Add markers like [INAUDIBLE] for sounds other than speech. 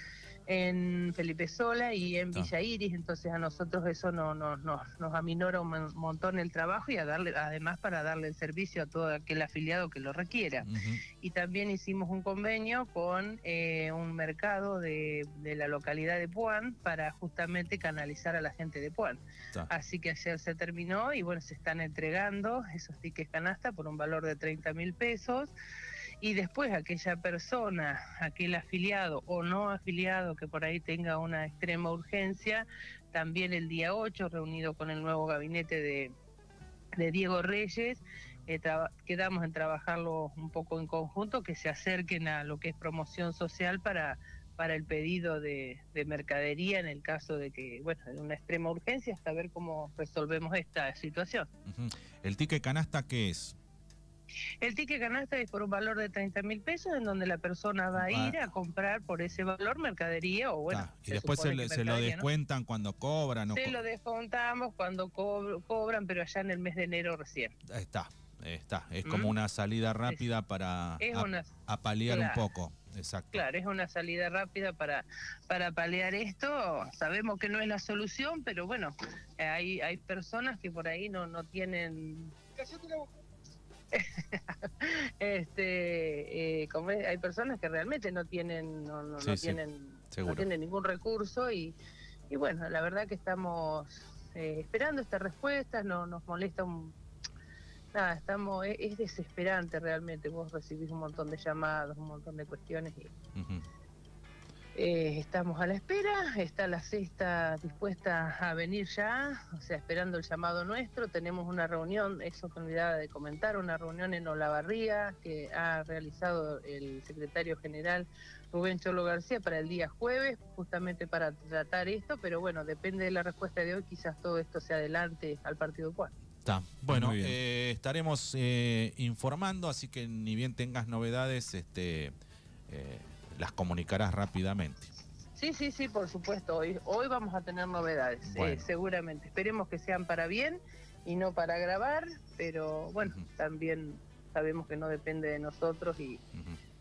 en Felipe Sola y en Villa Iris, entonces a nosotros eso no, no, no, nos aminora un montón el trabajo y a darle, además para darle el servicio a todo aquel afiliado que lo requiera. Y también hicimos un convenio con eh, un mercado de, de, la localidad de Puan para justamente canalizar a la gente de Puan. Así que ayer se terminó y bueno, se están entregando esos tickets canasta por un valor de 30 mil pesos y después aquella persona, aquel afiliado o no afiliado que por ahí tenga una extrema urgencia, también el día 8, reunido con el nuevo gabinete de, de Diego Reyes, eh, quedamos en trabajarlo un poco en conjunto, que se acerquen a lo que es promoción social para para el pedido de, mercadería en el caso de que, bueno, en una extrema urgencia, hasta ver cómo resolvemos esta situación. ¿El ticket canasta qué es? El ticket canasta es por un valor de 30 mil pesos en donde la persona va a ir a comprar por ese valor mercadería o bueno. y después se, lo descuentan cuando cobran. Se lo descontamos cuando cobran, pero allá en el mes de enero recién. Está, está. Es como una salida rápida para apalear un poco. Exacto. Claro, es una salida rápida para, para paliar esto. Sabemos que no es la solución, pero bueno, hay, hay personas que por ahí no, no tienen [LAUGHS] este, eh, como hay personas que realmente no tienen, no, no, tienen, no tienen ningún recurso y, y, bueno, la verdad que estamos eh, esperando esta respuesta, no nos molesta un nada, estamos, es, desesperante realmente, vos recibís un montón de llamados, un montón de cuestiones y eh, estamos a la espera, está la sexta dispuesta a venir ya, o sea, esperando el llamado nuestro. Tenemos una reunión, eso que olvidaba de comentar, una reunión en Olavarría que ha realizado el secretario general Rubén Cholo García para el día jueves, justamente para tratar esto, pero bueno, depende de la respuesta de hoy, quizás todo esto se adelante al partido cual. Está. Bueno, eh, estaremos eh, informando, así que ni bien tengas novedades, este las comunicarás rápidamente. Sí, sí, sí, por supuesto. Hoy, hoy vamos a tener novedades, eh, seguramente. Esperemos que sean para bien y no para grabar, pero bueno, también sabemos que no depende de nosotros y,